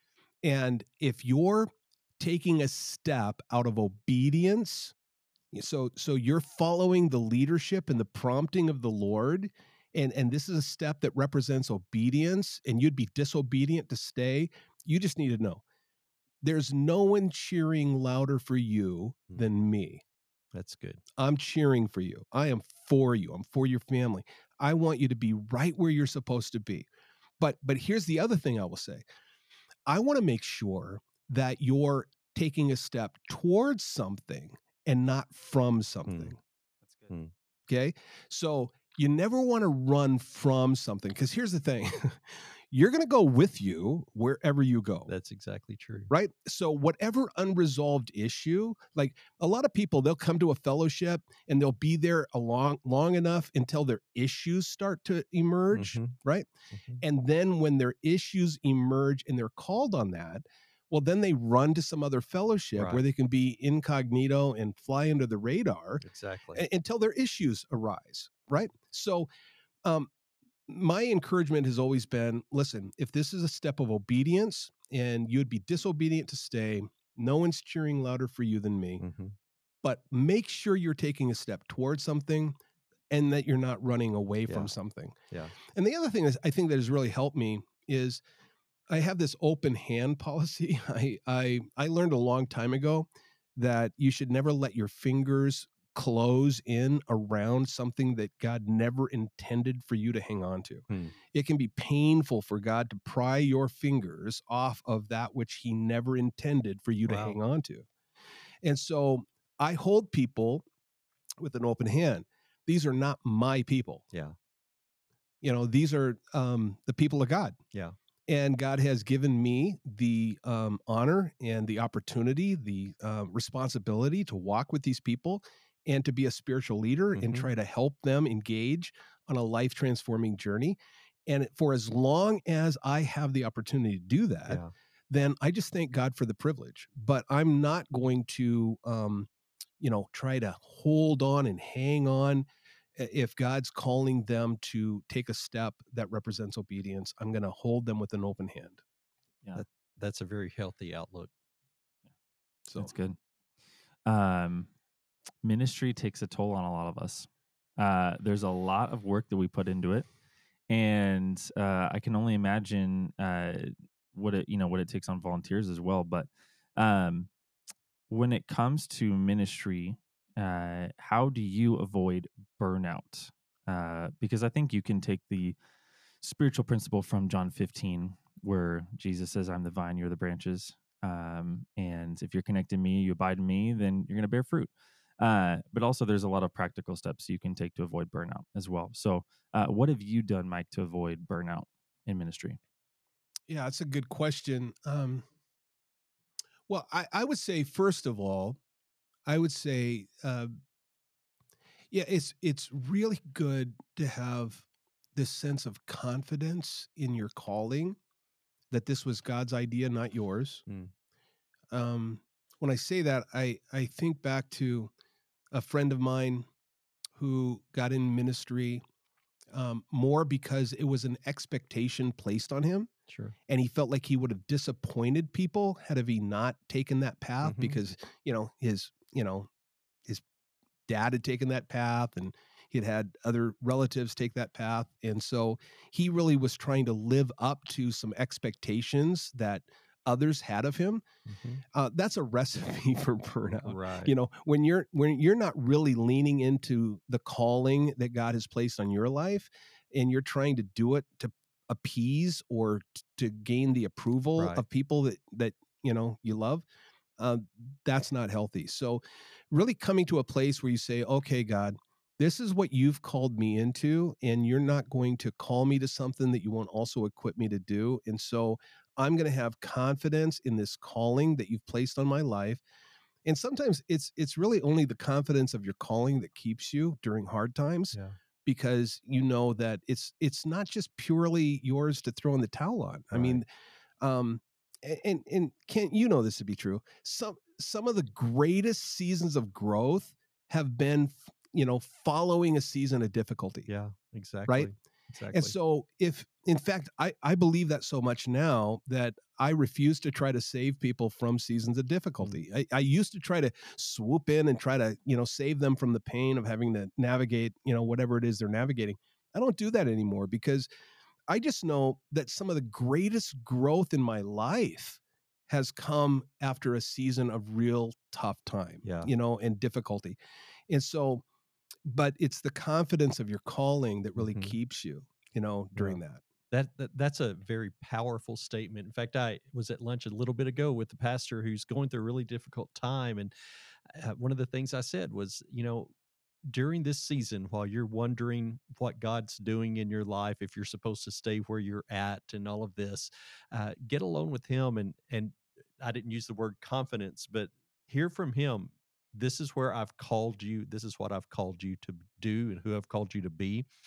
and if you're taking a step out of obedience, so so you're following the leadership and the prompting of the Lord and and this is a step that represents obedience and you'd be disobedient to stay you just need to know there's no one cheering louder for you Mm. than me. That's good. i'm cheering for you. I am for you. I'm for your family. I want you to be right where you're supposed to be. But but here's the other thing i will say. I want to make sure that you're taking a step towards something and not from something. That's good. Okay. So you never want to run from something because here's the thing you're going to go with you wherever you go. That's exactly true. Right. So, whatever unresolved issue, like a lot of people, they'll come to a fellowship and they'll be there a long, long enough until their issues start to emerge. Mhm. Right. Mhm. And then when their issues emerge and they're called on that, well, then they run to some other fellowship where they can be incognito and fly under the radar Exactly. a- until their issues arise, right? So, um, my encouragement has always been listen, if this is a step of obedience and you'd be disobedient to stay, no one's cheering louder for you than me, Mhm. but make sure you're taking a step towards something and that you're not running away Yeah. from something. Yeah. And the other thing is, I think that has really helped me is I have this open hand policy. I I I learned a long time ago that you should never let your fingers close in around something that God never intended for you to hang on to. Hmm. It can be painful for God to pry your fingers off of that which he never intended for you to Wow. hang on to. And so I hold people with an open hand. These are not my people. Yeah. You know, these are um, the people of God. Yeah. And God has given me the um, honor and the opportunity, the uh, responsibility to walk with these people and to be a spiritual leader and Mhm. try to help them engage on a life transforming journey. And for as long as I have the opportunity to do that, Yeah. then I just thank God for the privilege. But I'm not going to, um, you know, try to hold on and hang on. If God's calling them to take a step that represents obedience, I'm going to hold them with an open hand. Yeah, That's a very healthy outlook. So That's good. Um, ministry takes a toll on a lot of us. Uh, there's a lot of work that we put into it, and uh, I can only imagine uh, what it you know what it takes on volunteers as well. But um, when it comes to ministry, uh, how do you avoid burnout? Uh, because I think you can take the spiritual principle from John 15, where Jesus says, "I'm the vine, you're the branches." um, and if you're connected to me you abide in me then you're going to bear fruit uh, but also there's a lot of practical steps you can take to avoid burnout as well so uh, what have you done mike to avoid burnout in ministry yeah, that's a good question. Um, well, I, I would say first of all, I would say, uh, yeah, it's it's really good to have this sense of confidence in your calling, that this was God's idea, not yours. Mm. Um, when I say that, I I think back to a friend of mine who got in ministry um, more because it was an expectation placed on him Sure. and he felt like he would have disappointed people had he not taken that path Mhm. because you know his you know his dad had taken that path and he'd had other relatives take that path and so he really was trying to live up to some expectations that others had of him Mhm. uh, that's a recipe for burnout Right. you know when you're when you're not really leaning into the calling that god has placed on your life and you're trying to do it to appease or t- to gain the approval Right. of people that that you know you love uh, that's not healthy. So really coming to a place where you say okay god this is what you've called me into and you're not going to call me to something that you won't also equip me to do. And so i'm going to have confidence in this calling that you've placed on my life. And sometimes it's it's really only the confidence of your calling that keeps you during hard times Yeah. because you know that it's it's not just purely yours to throw in the towel on. I mean um and and Kent, you know this to be true some some of the greatest seasons of growth have been you know following a season of difficulty Yeah. Exactly. Right. Exactly. and so if in fact I, I believe that so much now that I refuse to try to save people from seasons of mm. difficulty. I, I used to try to swoop in and try to, you know, save them from the pain of having to navigate, you know, whatever it is they're navigating. I don't do that anymore because I just know that some of the greatest growth in my life has come after a season of real tough time, Yeah. you know, and difficulty. And so, but it's the confidence of your calling that really Mhm. keeps you, you know, during that. That, that that's a very powerful statement. In fact, I was at lunch a little bit ago with the pastor who's going through a really difficult time, and uh, one of the things I said was, you know, during this season, while you're wondering what God's doing in your life, if you're supposed to stay where you're at, and all of this, uh, get alone with Him, and and I didn't use the word confidence, but hear from Him. This is where I've called you. This is what I've called you to do, and who I've called you to be.